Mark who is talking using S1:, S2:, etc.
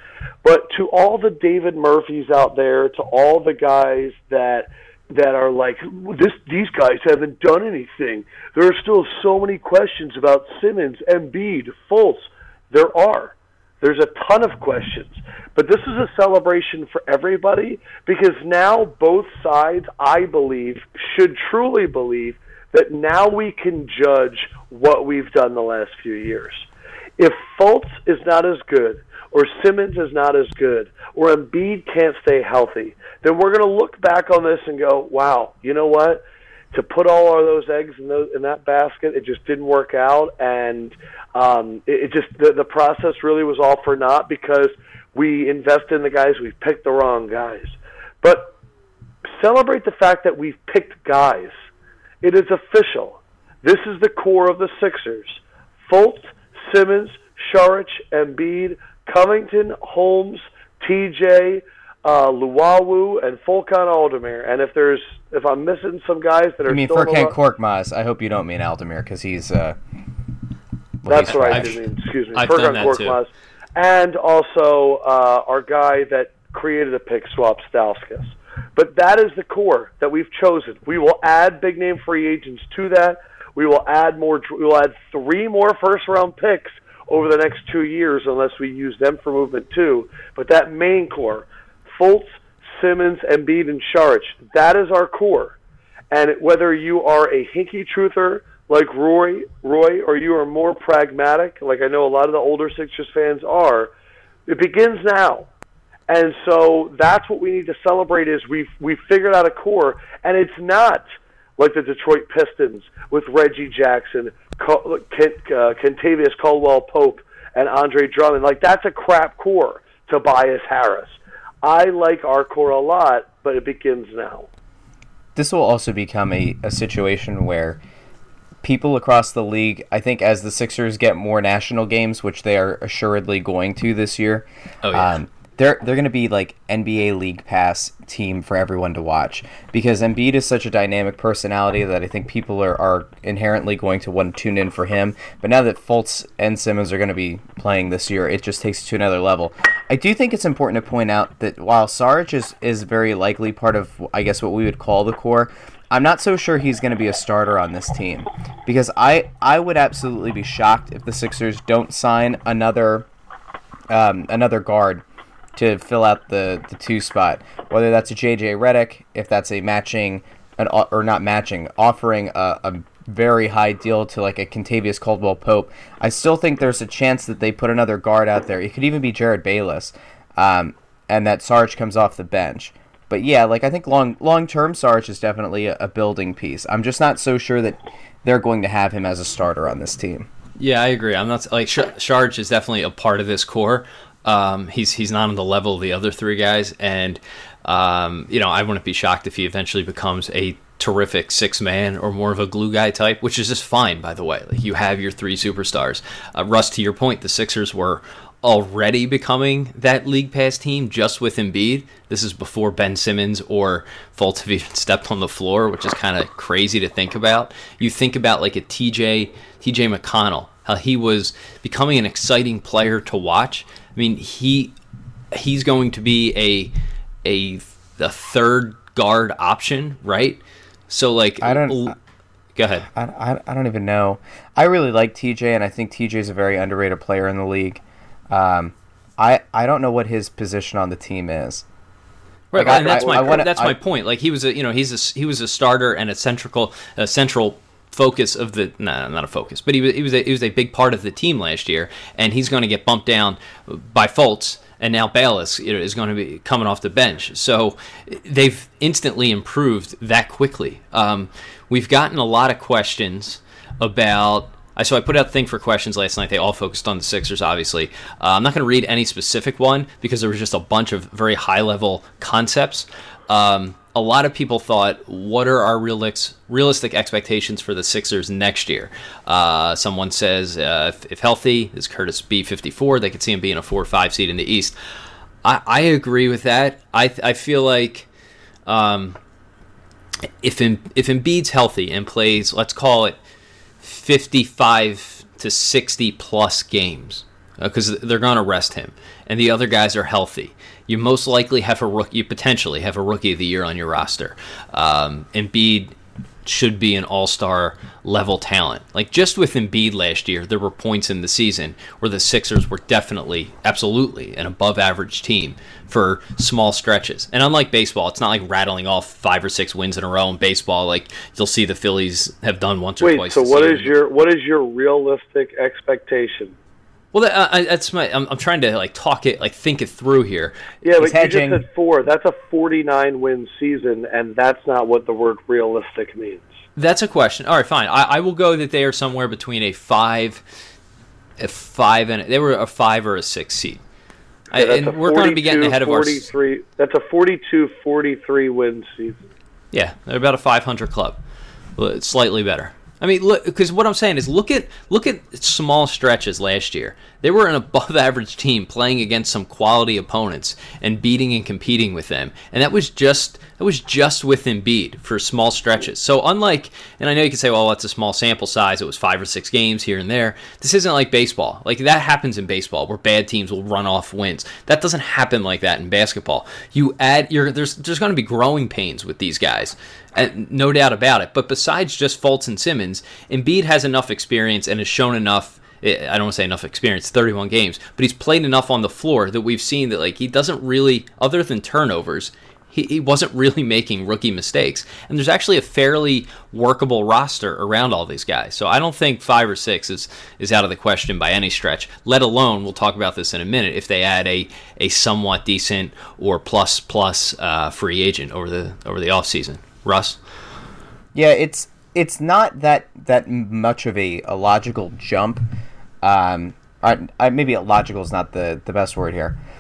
S1: But to all the David Murphys out there, to all the guys that that are like this these guys haven't done anything. There are still so many questions about Simmons, Embiid, Fultz. There are. There's a ton of questions. But this is a celebration for everybody because now both sides, I believe, should truly believe that now we can judge what we've done the last few years. If Fultz is not as good, or Simmons is not as good, or Embiid can't stay healthy, then we're going to look back on this and go, wow, you know what? to put all of those eggs in those in that basket, it just didn't work out, and um, it, it just the, the process really was all for naught because we invested in the guys, we picked the wrong guys. But celebrate the fact that we've picked guys. It is official. This is the core of the Sixers. Fultz, Simmons, Saric, Embiid, Covington, Holmes, TJ, uh, Luwawu, and Furkan Aldemir. And if there's if I'm missing some guys that are
S2: I mean,
S1: still
S2: Furkan
S1: alive-
S2: Korkmaz. I hope you don't mean Aldemir because he's. Uh, well,
S1: That's
S2: he's
S1: right. I mean, excuse me.
S3: I've
S1: Furkan
S3: done.
S1: Korkmaz. And also uh, our guy that created the pick swap, Stauskas. But that is the core that we've chosen. We will add big name free agents to that. We will add more. We will add three more first round picks over the next two years, unless we use them for movement too. But that main core, Fultz, Simmons, Embiid, and Saric, that is our core. And whether you are a Hinkie truther like Roy, Roy, or you are more pragmatic, like I know a lot of the older Sixers fans are, it begins now. And so that's what we need to celebrate is we've we've figured out a core, and it's not like the Detroit Pistons with Reggie Jackson, Col- Kent, uh, Kentavious Caldwell Pope, and Andre Drummond. Like that's a crap core. Tobias Harris. I like our core a lot, but it begins now.
S2: this will also become a, a situation where people across the league, I think, as the Sixers get more national games, which they are assuredly going to this year,
S3: Oh, yeah.
S2: um, they're they're going to be like NBA League Pass team for everyone to watch because Embiid is such a dynamic personality that I think people are, are inherently going to want to tune in for him. But now that Fultz and Simmons are going to be playing this year, it just takes it to another level. I do think it's important to point out that while Saric is, is very likely part of, I guess, what we would call the core, I'm not so sure he's going to be a starter on this team because I I would absolutely be shocked if the Sixers don't sign another um, another guard to fill out the, the two spot. Whether that's a JJ Redick, if that's a matching an or not matching, offering a, a very high deal to like a Kentavious Caldwell Pope. I still think there's a chance that they put another guard out there. It could even be Jerryd Bayless, um, and that Sarge comes off the bench. But yeah, like I think long long term, Sarge is definitely a, a building piece. I'm just not so sure that they're going to have him as a starter on this team.
S3: Yeah, I agree. I'm not like Sharge is definitely a part of this core. Um, he's he's not on the level of the other three guys, and um, you know I wouldn't be shocked if he eventually becomes a terrific six man or more of a glue guy type, which is just fine. By the way, like you have your three superstars. Uh, Russ, to your point, the Sixers were already becoming that league pass team just with Embiid. This is before Ben Simmons or Fultz have even stepped on the floor, which is kind of crazy to think about. You think about like a TJ TJ McConnell, how he was becoming an exciting player to watch. I mean, he he's going to be a a the third guard option, right? So like
S2: I don't-
S3: l- go ahead.
S2: I, I, I don't even know. I really like TJ, and I think TJ is a very underrated player in the league. Um, I I don't know what his position on the team is.
S3: Right,
S2: Like, I-
S3: and that's
S2: I-
S3: my
S2: I wanna-
S3: that's my point. Like he was a you know he's a he was a starter and a central a central focus of the no not a focus, but he was he was a, he was a big part of the team last year, and he's going to get bumped down by Fultz. And now Bayless is going to be coming off the bench, so they've instantly improved that quickly. Um, we've gotten a lot of questions about so I put out a thing for questions last night. They all focused on the Sixers, obviously. Uh, I'm not going to read any specific one because there was just a bunch of very high level concepts. Um, a lot of people thought, what are our realistic expectations for the Sixers next year? Uh, someone says, uh, if, if healthy, is Curtis B54? They could see him being a four or five seed in the East. I, I agree with that. I, I feel like um, if Em- if Embiid's healthy and plays, let's call it 55 to 60 plus games because they're going to rest him and the other guys are healthy you most likely have a rookie you potentially have a rookie of the year on your roster um, Embiid should be an all-star level talent like just with Embiid last year there were points in the season where the Sixers were definitely absolutely an above average team for small stretches and unlike baseball it's not like rattling off five or six wins in a row in baseball like you'll see the Phillies have done once or
S1: Wait,
S3: twice
S1: so what
S3: year.
S1: is your what is your realistic expectation?
S3: Well, that, uh, that's my. I'm, I'm trying to like talk it, like think it through here.
S1: Yeah,
S2: He's
S1: but you just said four. That's a 49 win season, and that's not what the word realistic means.
S3: That's a question. All right, fine. I, I will go that they are somewhere between a five, a five, and they were a five or a six seed.
S1: Yeah, a
S3: and we're going to be getting ahead of our.
S1: 43. That's a 42-43 win season.
S3: Yeah, they're about a 500 club, slightly better. I mean, look, because what I'm saying is, look at look at small stretches last year. They were an above average team playing against some quality opponents and beating and competing with them, and that was just that was just with Embiid for small stretches. So unlike, and I know you can say, well, that's a small sample size. It was five or six games here and there. This isn't like baseball. Like that happens in baseball, where bad teams will run off wins. That doesn't happen like that in basketball. You add, you're there's there's going to be growing pains with these guys. And no doubt about it. But besides just Fultz and Simmons, Embiid has enough experience and has shown enough. I don't want to say enough experience, 31 games, but he's played enough on the floor that we've seen that like he doesn't really, other than turnovers, he, he wasn't really making rookie mistakes. And there's actually a fairly workable roster around all these guys. So I don't think five or six is is out of the question by any stretch. Let alone, we'll talk about this in a minute, if they add a a somewhat decent or plus plus uh, free agent over the over the offseason. Russ?
S2: Yeah, it's it's not that that much of a, a logical jump. Um, I, I, maybe logical is not the, the best word here.